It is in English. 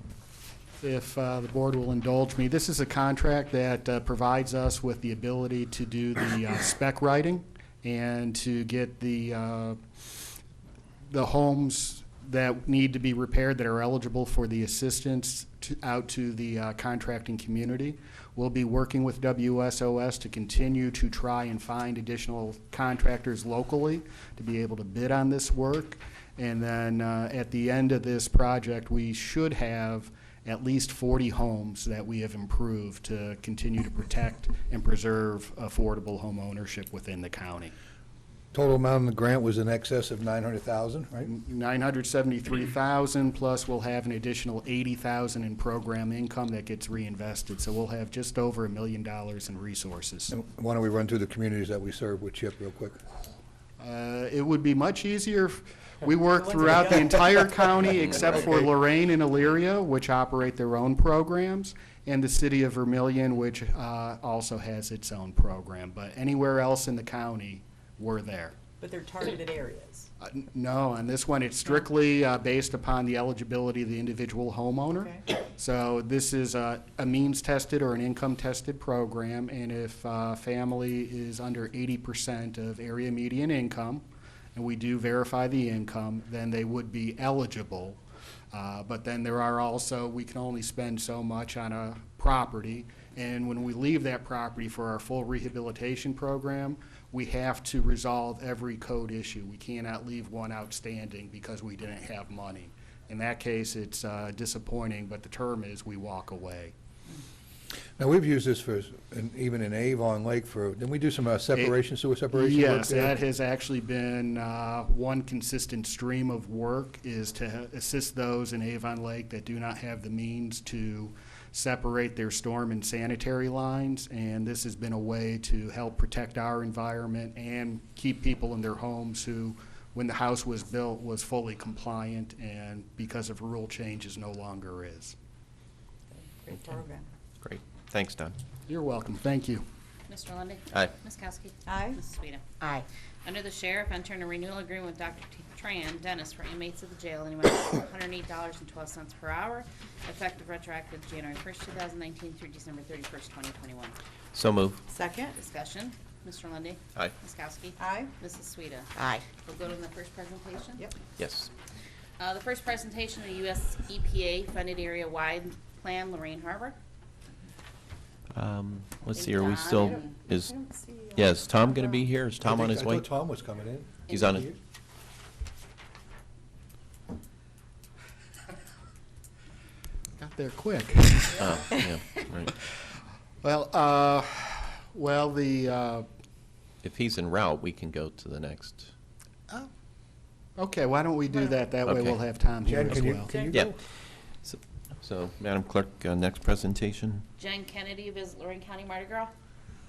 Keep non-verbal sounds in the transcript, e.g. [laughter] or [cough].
If uh, the board will indulge me, this is a contract that uh, provides us with the ability to do the uh, spec writing and to get the, uh, the homes that need to be repaired that are eligible for the assistance to- out to the uh, contracting community. We'll be working with WSOS to continue to try and find additional contractors locally to be able to bid on this work. And then uh, at the end of this project, we should have at least 40 homes that we have improved to continue to protect and preserve affordable home ownership within the county. Total amount of the grant was in excess of 900,000, right? 973,000 plus we'll have an additional 80,000 in program income that gets reinvested. So we'll have just over a million dollars in resources. And Why don't we run through the communities that we serve with CHIP real quick? Uh, It would be much easier, if- we work throughout the entire county except for Lorraine and Elyria, which operate their own programs, and the city of Vermillion, which uh, also has its own program. But anywhere else in the county, we're there. But they're targeted areas. Uh, n- No, on this one, it's strictly uh, based upon the eligibility of the individual homeowner. So this is a, a means-tested or an income-tested program, and if a family is under eighty percent of area median income, and we do verify the income, then they would be eligible. Uh, But then there are also, we can only spend so much on a property, and when we leave that property for our full rehabilitation program, we have to resolve every code issue. We cannot leave one outstanding because we didn't have money. In that case, it's uh, disappointing, but the term is we walk away. Now, we've used this for, and even in Avon Lake for, didn't we do some uh, separation, sewer separation work Yes, there? that has actually been uh, one consistent stream of work is to assist those in Avon Lake that do not have the means to separate their storm and sanitary lines. And this has been a way to help protect our environment and keep people in their homes who, when the house was built, was fully compliant and because of rule changes, no longer is. Great program. Great. Thanks, Don. You're welcome. Thank you. Mr. Lundey. Aye. Ms. Kowski. Aye. Mrs. Sueda. Aye. Under the sheriff, enter a renewal agreement with Dr. T- Tran Dennis for inmates of the jail in the amount of [coughs] $108.12 per hour, effective retroactive January 1st, 2019 through December 31st, 2021. So move. Second? Discussion, Mr. Lundey. Aye. Ms. Kowski. Aye. Mrs. Sueda. Aye. We'll go to the first presentation. Yep. Yes. Uh, The first presentation, the E U.S. EPA-funded area-wide plan, Lorraine Harbor. Um, let's Is see, are we Tom still, in? is, I don't see, uh, yeah, is Tom gonna be here? Is Tom I on think- his way? I thought Tom was coming in. He's on it. Got there quick. Oh, yeah, right. Well, uh, well, the, uh, If he's en route, we can go to the next. Okay, why don't we do that? That way Okay. we'll have Tom here Jen, as can you, well. can you Yeah. go? So- So, Madam Clerk, uh, next presentation. Jen Kennedy, visit Lorraine County Mardi Gras.